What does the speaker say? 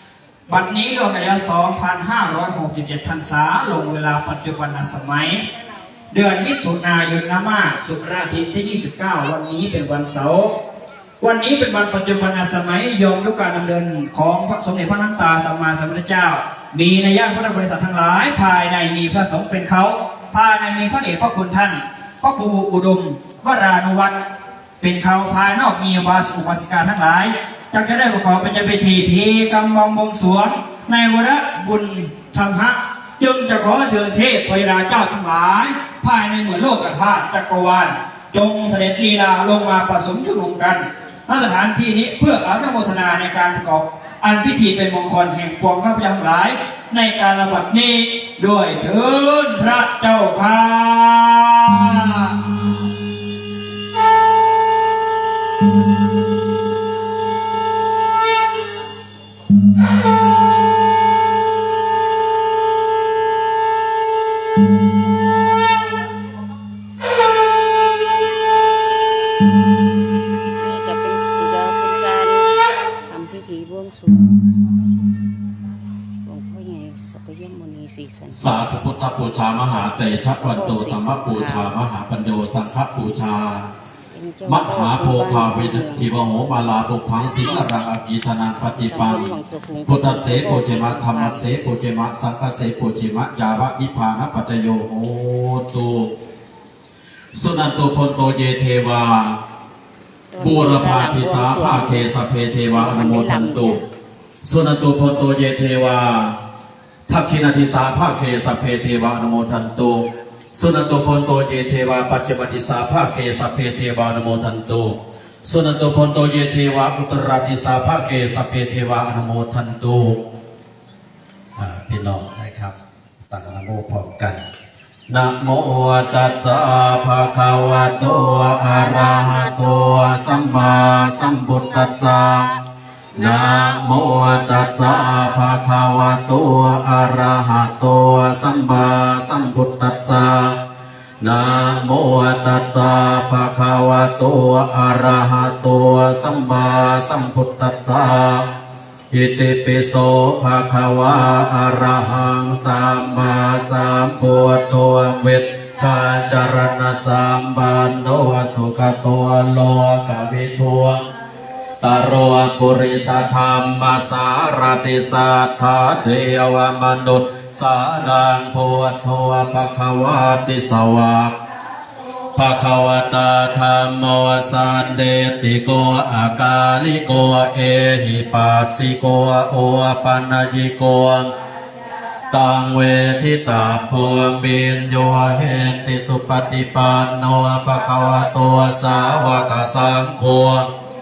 บัดนี้รวมกันแล้ว2,567พรรษาลงเวลาปัจจุบันสมัย เดือนมิถุนายนนามาสุกราทิตย์ที่ 29 วันนี้เป็นวันเสาร์วันนี้เป็นวันปัจจุบันสมัยยมยุคการดำเนินของพระสมเด็จพระนันตาสัมมาสัมพุทธเจ้า มีในย่านพุทธบริษัททั้งหลาย ภายในมีพระสงฆ์เป็นเขาภายในมีพระเดชพระคุณท่าน พระครูอุดมวรานุวัตรเป็นเขาภายนอกมีวาสุอุบาสิกาทั้งหลายจักจะได้ประกอบเป็นพิธีพีกรรมองบงสวงในวรบุญธรรมะจึงจะขอเชิญเทพพยราเจ้าทั้งหลาย ภายในเหมือนโลกธาตุจักรวาล จงเสด็จลีลาลงมาผสมชุมนุมกันณสถานที่นี้เพื่ออนุโมทนาในการประกอบอันพิธีเป็นมงคลแห่งปวงข้าพเจ้าทั้งหลาย ในการระบัดนี้ ด้วยเถินพระเจ้าค่ะ สีสันสาธุพุทธบูชามหาเตชะวันโตธรรมบูชามหาปัญโยสังฆบูชามหาโพคาวินทิวโหมาลาบุพังสิสรังอากีธนังปฏิปังพุทธเสโพเจมะธรรมเสโพเจมะสังฆเสโพเจมะจาวะอิพานะปัจจโยโหตุสุนันโตพนโตเยเทวาบูรพาทิสาภาเคสเพเทวาอนุโมทันตุสุนันตุพนโตเยเทวา ทักขินาทิสาภาเคสเพเทวานโมทันตุสุนันตุพนโตเยเทวาปัจจปติสาภาเคสเพเทวานโมทันตุสุนันตุพนโตเยเทวาอุตราทิสาภาเคสเพเทวานโมทันตุอ่าพี่น้องนะครับตั้งนโมพร้อมกันนะโมตัสสะภะคะวะโตอะระหะโตสัมมาสัมพุทธัสสะ นะโมตัสสะภะคะวะโตอะระหะโตสัมมาสัมพุทธัสสะนะโมตัสสะภะคะวะโตอะระหะโตสัมมาสัมพุทธัสสะอิติปิโสภะคะวะอะระหังสัมมาสัมพุทโธเวทชาจารณสัมปันโนสุขโตโลกวิทู ตโรปุริสธรรมสารติสัทธาเทวมนุษย์สานังพุทโธภะคะวะติสวาภะคะวตาธรรมโมสันเดติโกอากาลิโกเอหิปัสสิโกโอปันญิโกตังเวทิตาภูมิบินโยเหนติสุปฏิปันโนภะคะวะโตสาวกสังโฆ